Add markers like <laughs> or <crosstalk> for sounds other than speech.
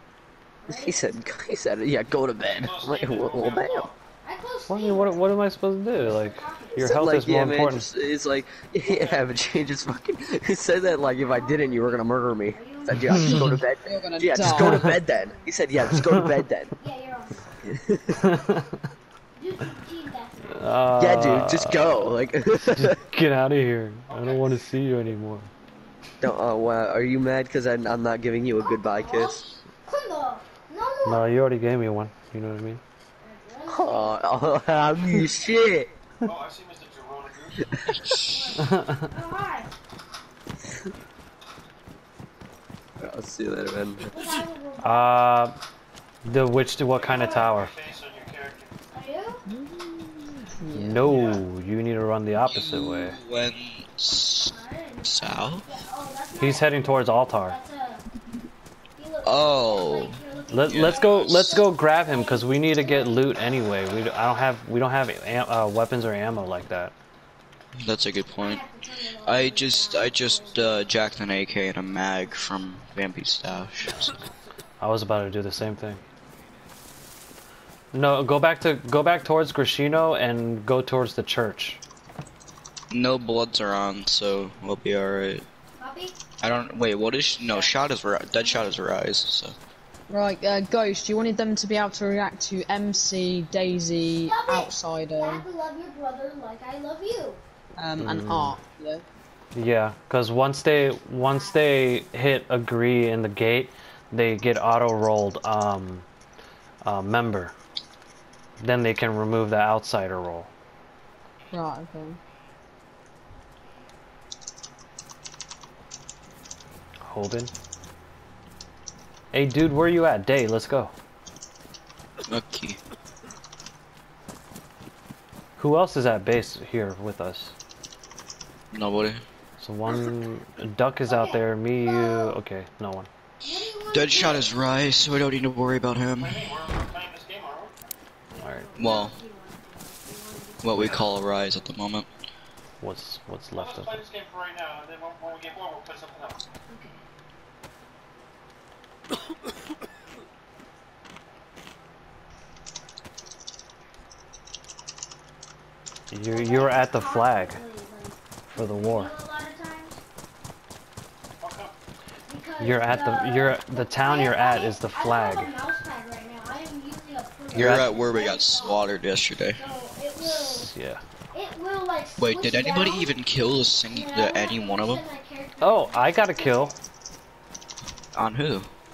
He said he said yeah go to bed. I'm like well, well. I closed Well, I mean, what what am I supposed to do? Like, your Said, health like, is more man, important. just- it's like <laughs> yeah, but she just fucking <laughs> he said that like if I didn't you were gonna murder me. I said yeah just go to bed. You're Yeah, just go to bed then. He said yeah just go to bed then. <laughs> Yeah, you're on. Dude, uh, Yeah, dude, just go. Like, Get out of here. I don't want to see you anymore. don't, uh, wow, are you mad because I'm, I'm not giving you a goodbye kiss? Kundo, no more. No, you already gave me one. You know what I mean? Oh, oh I mean, shit. Oh, I see Mr. Jerome Goose. Oh, hi. I'll see you later, man. The guy with the- Uh, the which what kind of tower? Face on your character. Are you? Yeah. No, you need to run the opposite way. Went s- I south. Yeah, that's not- He's heading towards Altar. A. Oh. Like you're Let, let's go. Let's go grab him because we need to get loot anyway. We don't- I don't have we don't have am, uh, weapons or ammo like that. That's a good point. have to turn it I just I just uh, jacked an AK and a mag from Vampy's stash. So- <laughs> I was about to do the same thing. No, go back to go back towards Grishino and go towards the church. No bloods are on, so we'll be alright. Puppy? I don't wait. What is no shot is ri- dead shot is rise. So Right, uh, Ghost, you wanted them to be able to react to MC, DayZ, Stop. Outsider, You have to love your brother like I love you. um, and Mm. Art. Yeah. Yeah, because once they once they hit agree in the gate, they get auto rolled um, uh, member. Then they can remove the outsider roll. Right. Okay. Holden. Hey, dude, where are you at? Day, let's go. okay. Who else is at base here with us? Nobody. So one duck is out there. Me, you. Okay, no one. What do you want Dead shot is rise, so we don't need to worry about him. Wait, we're, we're playing this game, aren't we? All right, Well, what we call a rise at the moment. what's what's Well, left let's of play it? You you were at the flag for the war. know, a lot of times, How come? because You're at the you're the town you're at is the flag. have a mouse pad right now. I am using a pro You're at- at where we got slaughtered yesterday. So it will. Yeah. It will like. Wait, did anybody even kill the sing- the, any one of them? send my character Oh, I got a kill. On who?